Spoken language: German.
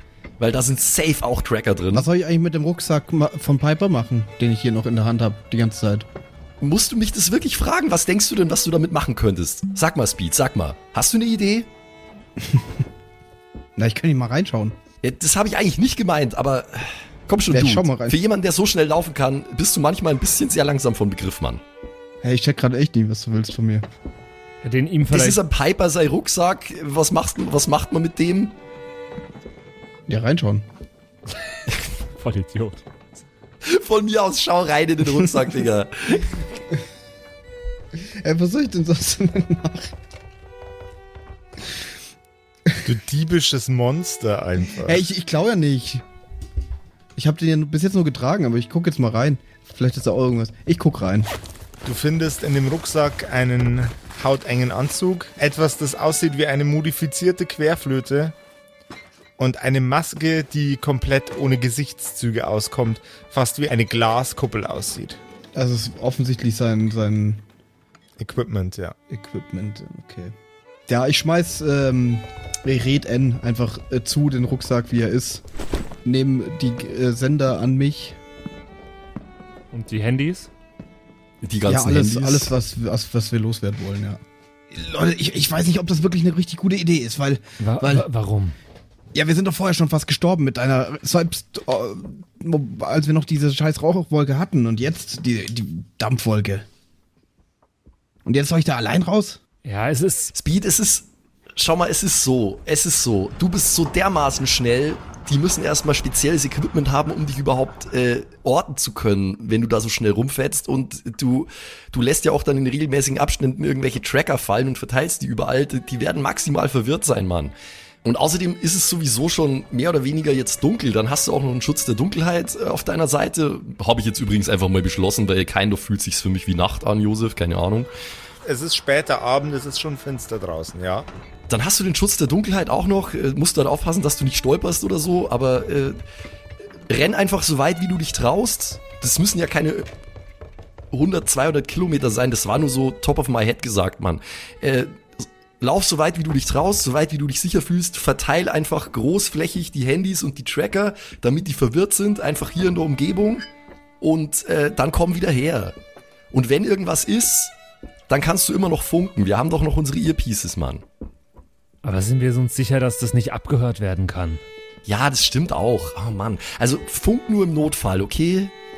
weil da sind safe auch Tracker drin. Was soll ich eigentlich mit dem Rucksack von Piper machen, den ich hier noch in der Hand habe, die ganze Zeit? Musst du mich das wirklich fragen? Was denkst du denn, was du damit machen könntest? Sag mal, Speed, sag mal. Hast du eine Idee? Na, ich kann nicht mal reinschauen. Ja, das habe ich eigentlich nicht gemeint, aber komm schon, Ja, du. schau mal rein. Für jemanden, der so schnell laufen kann, bist du manchmal ein bisschen sehr langsam von Begriff, Mann. Hey, ich check gerade echt nicht, was du willst von mir. Den ihm Das vielleicht. ist ein Piper sei Rucksack. Was, machst, was macht man mit dem? Ja, reinschauen. Voll Idiot. Von mir aus schau rein in den Rucksack, Digga. Ey, was soll ich denn sonst machen? Du diebisches Monster einfach. Hey, ich, ich glaube ja nicht. Ich habe den ja bis jetzt nur getragen, aber ich guck jetzt mal rein. Vielleicht ist da auch irgendwas. Ich guck rein. Du findest in dem Rucksack einen hautengen Anzug, etwas, das aussieht wie eine modifizierte Querflöte und eine Maske, die komplett ohne Gesichtszüge auskommt, fast wie eine Glaskuppel aussieht. Also es ist offensichtlich sein, sein Equipment, ja. Equipment. Okay. Ja, ich schmeiß ähm, Red N einfach äh, zu, den Rucksack, wie er ist. Nehm die äh, Sender an mich. Und die Handys? Die Ja, ganzen alles, Handys. alles was, was, was wir loswerden wollen, ja. Leute, ich, ich weiß nicht, ob das wirklich eine richtig gute Idee ist, weil, Wa weil wa warum? ja, wir sind doch vorher schon fast gestorben mit einer, selbst äh, als wir noch diese scheiß Rauchwolke hatten und jetzt die, die Dampfwolke. Und jetzt soll ich da allein raus? Ja, es ist. Speed, es ist. Schau mal, es ist so. Es ist so. Du bist so dermaßen schnell. Die müssen erstmal spezielles Equipment haben, um dich überhaupt äh, orten zu können, wenn du da so schnell rumfetzt. Und du, du lässt ja auch dann in regelmäßigen Abständen irgendwelche Tracker fallen und verteilst die überall. Die werden maximal verwirrt sein, Mann. Und außerdem ist es sowieso schon mehr oder weniger jetzt dunkel. Dann hast du auch noch einen Schutz der Dunkelheit äh, auf deiner Seite. Habe ich jetzt übrigens einfach mal beschlossen, weil keiner fühlt sich für mich wie Nacht an, Josef. Keine Ahnung. Es ist später Abend, es ist schon finster draußen, ja. Dann hast du den Schutz der Dunkelheit auch noch. Äh, musst du halt aufpassen, dass du nicht stolperst oder so. Aber äh, renn einfach so weit, wie du dich traust. Das müssen ja keine 100, 200 Kilometer sein. Das war nur so top of my head gesagt, Mann. Äh, lauf so weit, wie du dich traust, so weit, wie du dich sicher fühlst. Verteil einfach großflächig die Handys und die Tracker, damit die verwirrt sind. Einfach hier in der Umgebung. Und äh, dann komm wieder her. Und wenn irgendwas ist, dann kannst du immer noch funken. Wir haben doch noch unsere Earpieces, Mann. Aber sind wir uns sicher, dass das nicht abgehört werden kann? Ja, das stimmt auch. Oh Mann. Also funk nur im Notfall, okay?